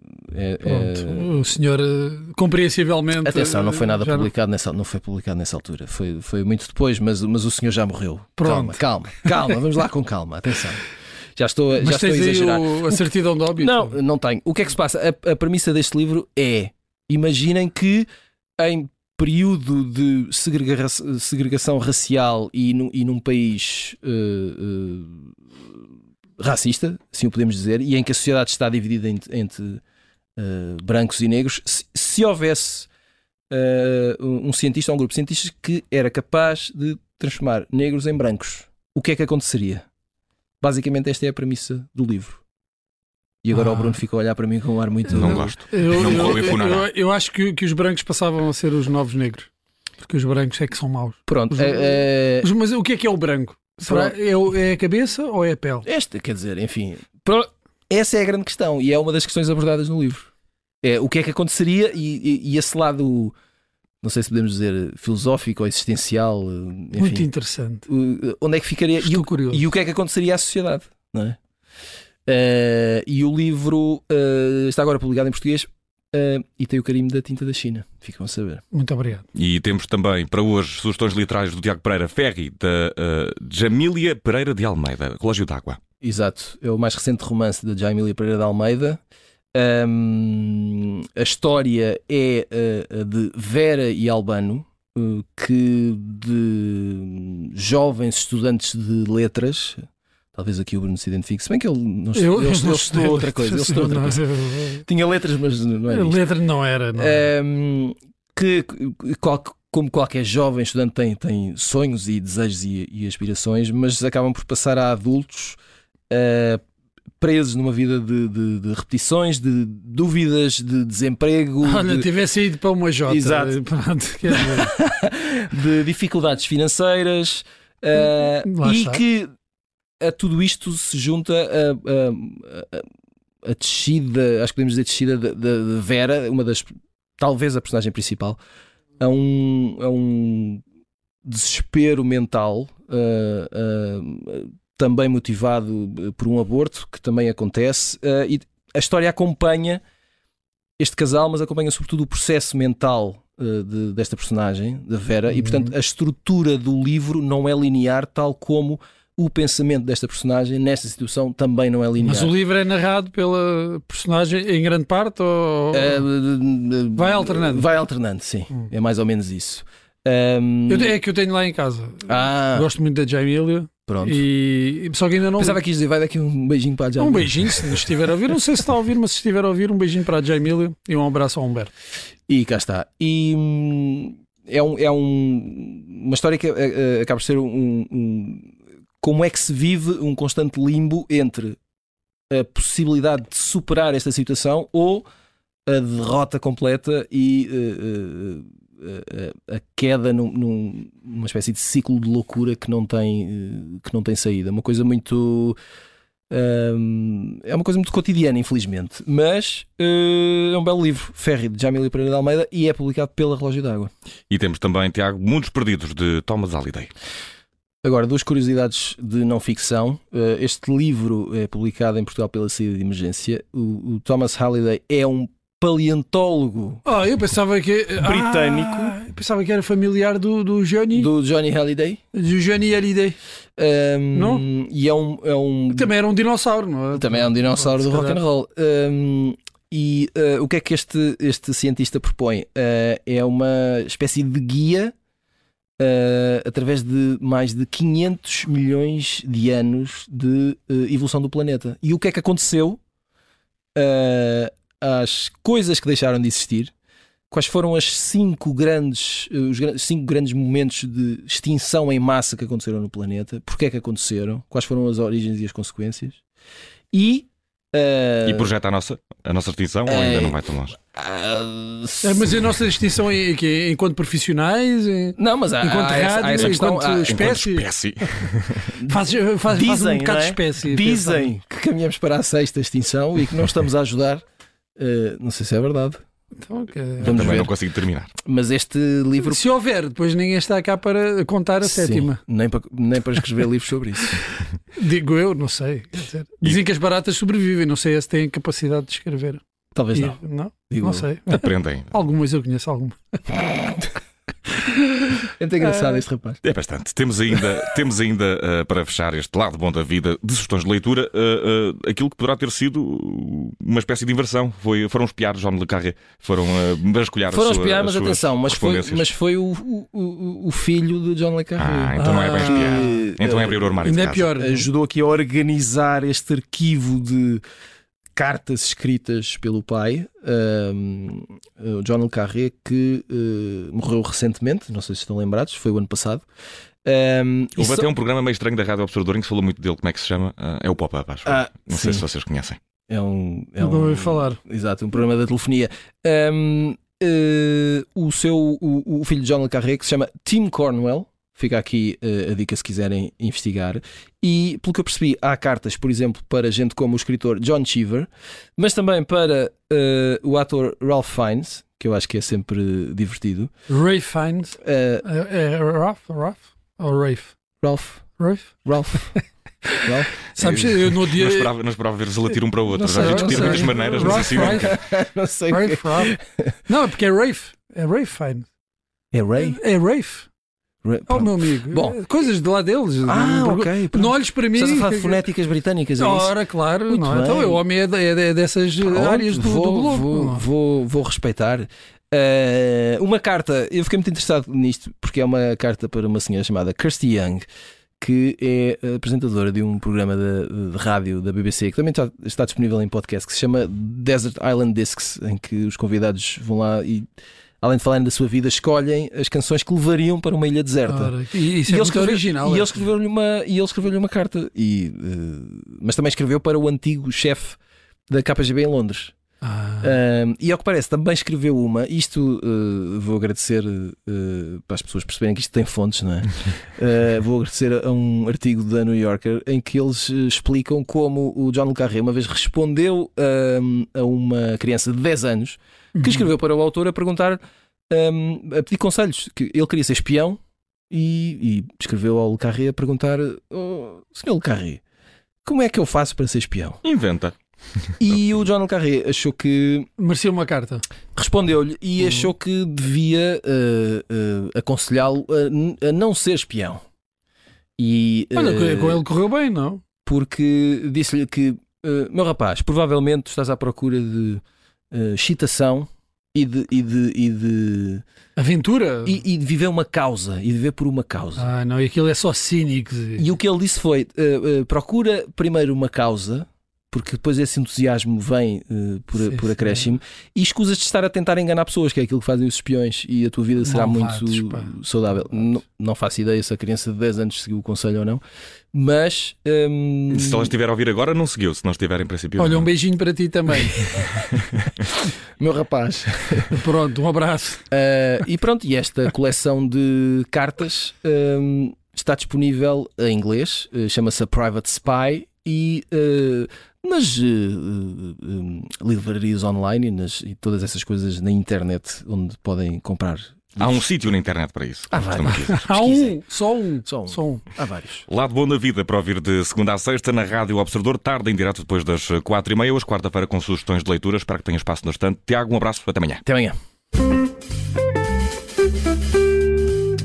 eh, é- Pronto, é- o senhor eh, compreensivelmente. Atenção, não foi nada já não- publicado nessa, não foi publicado nessa altura, foi, foi muito depois, mas, mas o senhor já morreu. Calma, Pronto. calma, calma, vamos lá com calma, atenção. Já estou, a- já Mas estou a tens aí exagerar. o- a certidão de óbito? Não, não tenho. O que é que se passa? A, a premissa deste livro é: imaginem que em período de segrega- segregação racial e, num- e num país eh, eh, racista, assim o podemos dizer, e em que a sociedade está dividida ent- entre, eh, brancos e negros, se, se houvesse eh, um um cientista ou um grupo de cientistas que era capaz de transformar negros em brancos, o que é que aconteceria? Basicamente, esta é a premissa do livro. E agora Ah. o Bruno ficou a olhar para mim com um ar muito. Não gosto. Eu, Não eu, coube eu, funeral. eu- eu acho que, que os brancos passavam a ser os novos negros. Porque os brancos é que são maus. Pronto. Os- eh, eh, Mas- Mas o que é que é o branco? Será Pronto. é, o- é a cabeça ou é a pele? Esta, quer dizer, enfim. pro- Essa é a grande questão e é uma das questões abordadas no livro. É o que é que aconteceria e, e- e esse lado, não sei se podemos dizer filosófico ou existencial, eh, Muito enfim, interessante. o- onde é que ficaria e Estou o, curioso. e o que é que aconteceria à sociedade, não é? Eh, e o livro eh, está agora publicado em português eh, e tem o carimbo da tinta da China. Ficam a saber. Muito obrigado. E temos também para hoje sugestões literárias do Tiago Pereira Ferri, da eh, Jamília Pereira de Almeida, Relógio d'Água. Exato, é o mais recente romance de Jaime Pereira de Almeida. Ahm, a história é ah, a de Vera e Albano, eh, que de jovens estudantes de letras, talvez aqui o Bruno se identifique, se bem que ele, não estu- ele, ele estudou outra coisa, ele estudou outra coisa. Tinha letras, mas não era isto. Letra não era, não era. Um, que qual- como qualquer jovem estudante tem, tem sonhos e desejos e, e aspirações, mas acabam por passar a adultos uh, presos numa vida de, de- de repetições, de dúvidas, de desemprego, Olha, de, tivesse ido para uma J. Exato. Pronto, quer dizer, de dificuldades financeiras uh, Hum, Lá e está. que a tudo isto se junta a, a- a- a descida, acho que podemos dizer descida de, de- de Vera, uma das talvez a personagem principal, a um, a um desespero mental uh, uh, também motivado por um aborto que também acontece uh, e a história acompanha este casal, mas acompanha sobretudo o processo mental uh, de- desta personagem, da Vera, e portanto Uhum. a estrutura do livro não é linear, tal como o pensamento desta personagem nesta situação também não é linear. Mas o livro é narrado pela personagem em grande parte ou... Uh, uh, Vai alternando. Vai alternando, sim. Hum. É mais ou menos isso. Um, Eu te- é que eu tenho lá em casa. Ah, Gosto muito da Jamília pronto. e só que ainda não Pensava que ias dizer, vai daqui um beijinho para a Jamie. Um beijinho, se nos estiver a ouvir. Não sei se está a ouvir, mas se estiver a ouvir, um beijinho para a Jamília e um abraço ao Humberto. E cá está. E hum, é, um, é um- uma história que eh, eh, acaba por ser um, um- Como é que se vive um constante limbo entre a possibilidade de superar esta situação ou a derrota completa e eh, eh, eh, a queda num- num- numa espécie de ciclo de loucura que não tem, eh, que não tem saída. Uma coisa muito. Hum, é uma coisa muito cotidiana, infelizmente. Mas eh, é um belo livro, Ferri, de Jamília Pereira de Almeida, e é publicado pela Relógio d'Água. E temos também, Tiago, Mundos Perdidos, de Thomas Halliday. Agora, duas curiosidades de não ficção. Eh, este livro é publicado em Portugal pela saída de emergência. O, o Thomas Halliday é um paleontólogo Ah, eu pensava que. Britânico. Ah, eu pensava que era familiar do, do Johnny. Do, do Johnny Halliday. Johnny Hallyday. Hum, Não? E é um. É um Que também era um dinossauro, não é? Também é um dinossauro do Se rock calhar. and roll. Um, e uh, o que é que este, este cientista propõe? Uh, é uma espécie de guia uh, através de mais de 500 milhões de anos de uh, evolução do planeta. E o que é que aconteceu uh, às coisas que deixaram de existir? Quais foram as cinco grandes, uh, os gran- cinco grandes momentos de extinção em massa que aconteceram no planeta? Porquê é que aconteceram? Quais foram as origens e as consequências? e. eh, E projeta a nossa, a nossa extinção, ou ainda não vai tão longe? ah, É, mas a nossa distinção é, que é enquanto profissionais, é- Não, mas há, Enquanto há essa, há essa rádio, questão. enquanto há- espécie. espécie. faz, faz, faz um dizem, bocado não de é? espécie. dizem que caminhamos para a sexta extinção e que não estamos a ajudar. Eh, não sei se é verdade. Então, que- Vamos Também ver. não consigo terminar. Mas este livro. Se houver, depois ninguém está cá para contar a Sim, sétima. nem para, nem para escrever livros sobre isso. Digo eu, não sei. Quer dizer, dizem que as baratas sobrevivem, não sei se têm capacidade de escrever. Talvez E- não. não, Digo não eu. sei. Aprendem. Algumas eu conheço, algumas. É muito engraçado este rapaz. É bastante. Temos ainda, temos ainda eh, para fechar este lado bom da vida de sugestões de leitura, eh, eh, aquilo que poderá ter sido uma espécie de inversão. Foi, foram espiar John Le Carré, foram eh, vasculhar a Foram sua- espiar, mas as suas atenção, mas foi, correspondências. mas foi o, o- o- o filho de John Le Carré. Ah, então não é bem Ah, espiar. Então é abrir o armário. Ainda de é casa. pior. eh, ajudou aqui a organizar este arquivo de cartas escritas pelo pai, um, o John Le Carré, que uh, morreu recentemente, não sei se estão lembrados, foi o ano passado. Um, e Houve só- até um programa meio estranho da Rádio Observador em que se falou muito dele. Como é que se chama? Ah, é o Pop-Up, acho. Ah, não sim, sei se vocês conhecem. é um, é Não um- ouvi falar. Exato, um problema da telefonia. Um, eh, o seu o, o filho de John Le Carré, que se chama Tim Cornwell, fica aqui eh, a dica se quiserem investigar. E pelo que eu percebi, há cartas, por exemplo, para gente como o escritor John Cheever, mas também para eh, o ator Ralph Fiennes, que eu acho que é sempre divertido. Ray Fiennes. Eh, É, é Ralph? Ralph? Ou Rafe? Ralph, Rafe? Ralph, Ralph, Sabes, eu no dia. Não esperava, não esperava ver-vos a latir um para o outro. é- Não sei, Já vi discutir não sei. muitas maneiras, mas Ralph assim não. Fiennes. não sei. o quê. Rafe, Rafe. Não, é porque é Rafe. É Rafe Fiennes. É Ray? É Rafe. Ray- Oh, pronto. meu amigo. Bom. Coisas de lá deles. Ah, Não- ok. pronto. Não olhes para mim. Estás a falar de fonéticas britânicas, é isso? Ora, claro. Muito Não. bem. é? Então, o homem é, de- é de- é dessas eh, Pronto, áreas do, do vou, globo. Vou, não é? vou, vou respeitar. Eh, uma carta, eu fiquei muito interessado nisto, porque é uma carta para uma senhora chamada Kirsty Young, que é apresentadora de um programa de, de- de rádio da BBC, que também está, está disponível em podcast, que se chama Desert Island Discs, em que os convidados vão lá e, além de falarem da sua vida, escolhem as canções que levariam para uma ilha deserta. Ora, e ele isso é muito escreveu- original. E ele é. escreveu-lhe uma, e ele escreveu-lhe uma carta. E, eh, mas também escreveu para o antigo chefe da KGB em Londres. Ah. Ahm, e ao que parece, também escreveu uma. Isto eh, vou agradecer eh, para as pessoas perceberem que isto tem fontes, não é? Eh, vou agradecer a um artigo da New Yorker em que eles eh, explicam como o John Le Carré uma vez respondeu ahm, a uma criança de 10 anos eh, Uhum. que escreveu para o autor a perguntar, ahm, a pedir conselhos, que ele queria ser espião e, e escreveu ao Le Carré a perguntar: oh, Senhor Le Carré, como é que eu faço para ser espião? Inventa. E o John Le Carré achou que Merecia uma carta. respondeu-lhe e Uhum. achou que devia eh, eh, aconselhá-lo a n- a, não ser espião. E, Olha, eh, com ele correu bem, não? Porque disse-lhe que, eh, meu rapaz, provavelmente tu estás à procura de eh, excitação e de, e, de, e, de, Aventura. e, e de viver uma causa, e de viver por uma causa. Ah, não, e aquilo é só cínico. E o que ele disse foi: eh, eh, procura primeiro uma causa, porque depois esse entusiasmo vem eh, por, Sim, por sim. acréscimo, e escusas de estar a tentar enganar pessoas, que é aquilo que fazem os espiões, e a tua vida será Malvados, muito pá. saudável. Não, não faço ideia se a criança de 10 anos seguiu o conselho ou não, mas. ehm, Se ela estiver a ouvir agora, não seguiu. Se não estiver em princípio. Olha, um não. beijinho para ti também. meu rapaz. Pronto, um abraço. Ah, e pronto, e esta coleção de cartas ahm, está disponível em inglês, eh, chama-se A Private Spy e eh, nas eh, eh, em livrarias online e, nas, e todas essas coisas na internet onde podem comprar. Há um sítio na internet para isso. Ah, vai. Estamos aqui. Há um, só um. Só um. Só um. Há vários. Lado Bom da Vida para ouvir de segunda a sexta na Rádio Observador, tarde em direto depois das quatro e meia, hoje quarta-feira com sugestões de leituras. Espero que tenha espaço no estante. Tiago, um abraço, até amanhã. Até amanhã.